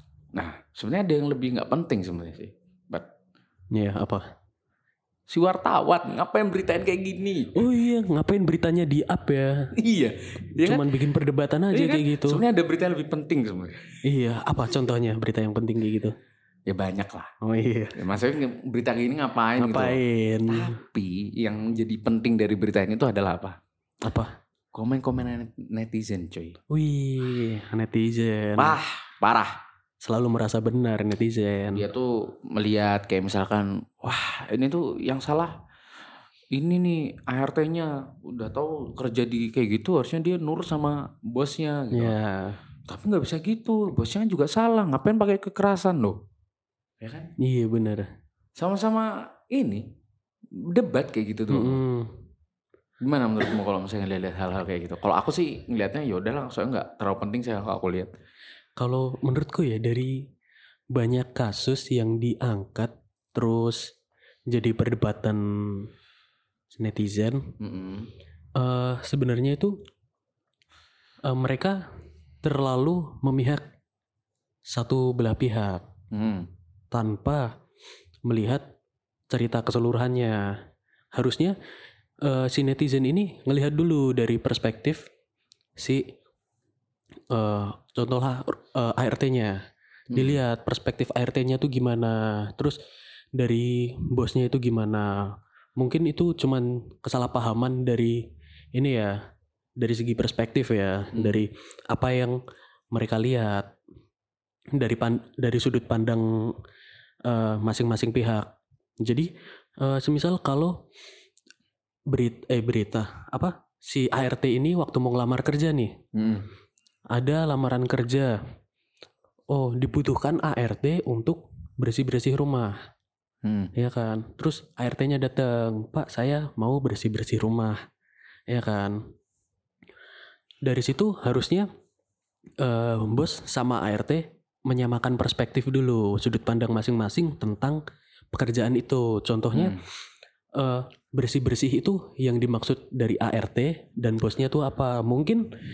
Nah sebenarnya ada yang lebih nggak penting sebenarnya sih. But Iya, apa? si wartawan ngapain beritain kayak gini? Oh iya, ngapain beritanya di up ya? iya. Kan? Cuman bikin perdebatan aja Iya kan? kayak gitu. Sebenarnya ada berita yang lebih penting sebenarnya. Iya, apa contohnya berita yang penting kayak gitu? Ya banyak lah. Oh iya. Ya, maksudnya berita kayak gini ngapain, gitu. Ngapain? Tapi yang jadi penting dari berita ini tuh adalah apa? Apa? Komen-komen netizen coy. Wih, netizen. Wah, parah. Selalu merasa benar netizen. Dia tuh melihat kayak misalkan, wah ini tuh yang salah. Ini nih ART-nya udah tahu kerja di kayak gitu harusnya dia nurut sama bosnya gitu. Iya. Tapi nggak bisa gitu, bosnya juga salah. Ngapain pakai kekerasan loh? Ya kan? Iya benar. Sama-sama ini debat kayak gitu tuh. Mm-mm. Gimana menurutmu kalau misalnya lihat hal-hal kayak gitu? Kalau aku sih ngelihatnya ya udahlah, soalnya nggak terlalu penting sih kalau aku lihat. Kalau menurutku ya dari banyak kasus yang diangkat terus jadi perdebatan netizen, Mm-mm. eh sebenarnya itu eh, mereka terlalu memihak satu belah pihak Hmm. tanpa melihat cerita keseluruhannya. Harusnya eh, si netizen ini ngelihat dulu dari perspektif si eh contohlah eh, ART-nya. Hmm. Dilihat perspektif ART-nya tuh gimana. Terus dari bosnya itu gimana. Mungkin itu cuman kesalahpahaman dari ini ya, dari segi perspektif ya, Hmm. dari apa yang mereka lihat dari pan- dari sudut pandang masing-masing pihak. Jadi eh, semisal kalau berita eh berita apa si ART ini waktu mau ngelamar kerja nih, Mm. ada lamaran kerja. Oh, dibutuhkan ART untuk bersih-bersih rumah, Hmm. ya kan? Terus ART-nya datang, "Pak, saya mau bersih-bersih rumah." Ya kan? Dari situ harusnya eh, bos sama ART menyamakan perspektif dulu, sudut pandang masing-masing tentang pekerjaan itu. Contohnya Hmm. Eh, bersih-bersih itu yang dimaksud dari ART dan bosnya tuh apa? Mungkin